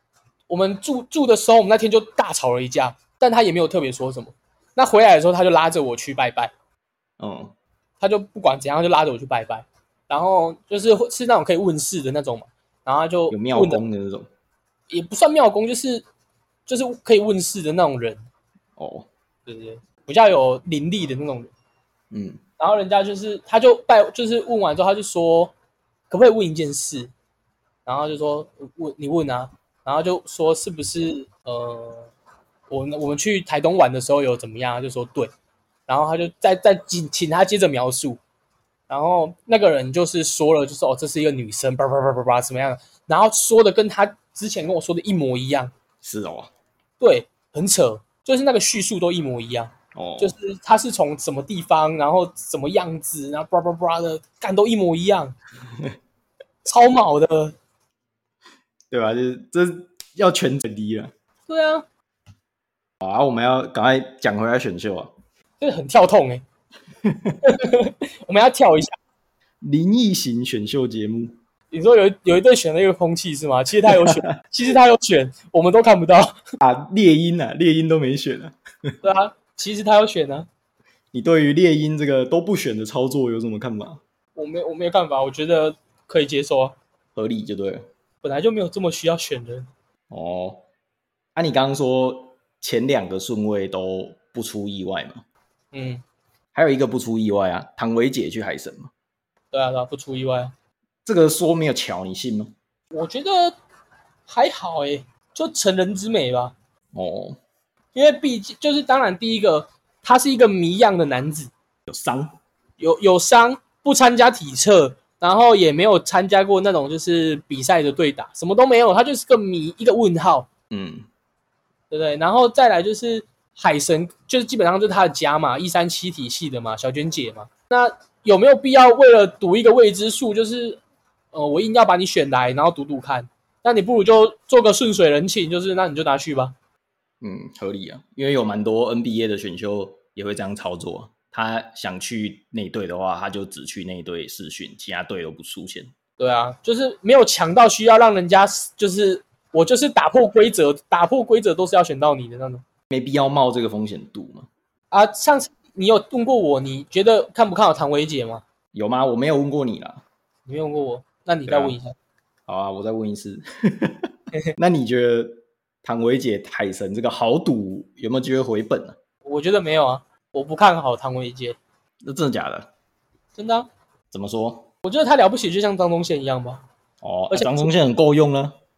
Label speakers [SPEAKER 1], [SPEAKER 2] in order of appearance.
[SPEAKER 1] 我们住住的时候，我们那天就大吵了一架，但他也没有特别说什么。那回来的时候，他就拉着我去拜拜，
[SPEAKER 2] 嗯
[SPEAKER 1] 他就不管怎样就拉着我去拜拜，然后就是会是那种可以问世的那种嘛，然后他就
[SPEAKER 2] 有庙
[SPEAKER 1] 问得
[SPEAKER 2] 公的那种
[SPEAKER 1] 也不算庙公，就是就是可以问世的那种人，
[SPEAKER 2] 哦，
[SPEAKER 1] 对对，对比较有灵力的那种人。
[SPEAKER 2] 嗯
[SPEAKER 1] 然后人家就是他就拜，就是问完之后他就说，可不可以问一件事？然后就说问你问啊，然后就说是不是呃，我们我们去台东玩的时候有怎么样？他就说对，然后他就再再请请他接着描述，然后那个人就是说了，就是哦这是一个女生，叭叭叭叭叭怎么样？然后说的跟他之前跟我说的一模一样，
[SPEAKER 2] 是哦
[SPEAKER 1] 对，很扯，就是那个叙述都一模一样。
[SPEAKER 2] 哦，
[SPEAKER 1] 就是他是从什么地方，然后什么样子，然后叭叭叭的，干都一模一样，超毛的。
[SPEAKER 2] 对吧？就是这要全整低了。
[SPEAKER 1] 对啊，
[SPEAKER 2] 好啊，我们要赶快讲回来选秀啊！
[SPEAKER 1] 这很跳痛哎、我们要跳一下。
[SPEAKER 2] 灵异型选秀节目，
[SPEAKER 1] 你说有一有一队选了一个空气是吗？其实他有选，其实他有选，我们都看不到。
[SPEAKER 2] 啊，猎鹰啊，猎鹰都没选啊。
[SPEAKER 1] 对啊，其实他有选啊，
[SPEAKER 2] 你对于猎鹰这个都不选的操作有什么看法？
[SPEAKER 1] 我没有我没有办法，我觉得可以接受啊。
[SPEAKER 2] 合理就对了。
[SPEAKER 1] 本来就没有这么需要选人，
[SPEAKER 2] 哦，啊，你刚刚说前两个顺位都不出意外嘛？
[SPEAKER 1] 嗯，
[SPEAKER 2] 还有一个不出意外啊，唐维姐去海神嘛？
[SPEAKER 1] 对啊，对啊，不出意外啊。
[SPEAKER 2] 这个说没有巧，你信吗？
[SPEAKER 1] 我觉得还好哎、就成人之美吧。
[SPEAKER 2] 哦，
[SPEAKER 1] 因为毕竟就是当然第一个，他是一个谜样的男子，
[SPEAKER 2] 有伤，
[SPEAKER 1] 有有伤，不参加体测，然后也没有参加过那种就是比赛的对打，什么都没有，他就是个谜，一个问号，
[SPEAKER 2] 嗯，
[SPEAKER 1] 对不对？然后再来就是海神，就是基本上就是他的家嘛，一三七体系的嘛，小娟姐嘛，那有没有必要为了赌一个未知数，就是呃，我硬要把你选来，然后赌赌看？那你不如就做个顺水人情，就是那你就拿去吧。
[SPEAKER 2] 嗯，合理啊，因为有蛮多 NBA 的选秀也会这样操作啊。他想去内队的话，他就只去内队试训，其他队都不出现。
[SPEAKER 1] 对啊，就是没有强到需要让人家就是我就是打破规则，打破规则都是要选到你的那种
[SPEAKER 2] 没必要冒这个风险度嘛？
[SPEAKER 1] 啊。上次你有问过我，你觉得看不看好唐薇姐吗？
[SPEAKER 2] 有吗？我没有问过你啦。
[SPEAKER 1] 你没有问过我，那你再问一下。
[SPEAKER 2] 好啊，我再问一次。 那你觉得唐维姐海神这个豪赌有没有机会回本啊？
[SPEAKER 1] 我觉得没有啊，我不看好唐薇姐，
[SPEAKER 2] 那真的假的？
[SPEAKER 1] 真的啊、
[SPEAKER 2] 怎么说？
[SPEAKER 1] 我觉得她了不起，就像张东宪一样吧，
[SPEAKER 2] 哦，
[SPEAKER 1] 而且
[SPEAKER 2] 张宗宪很够用啊呢、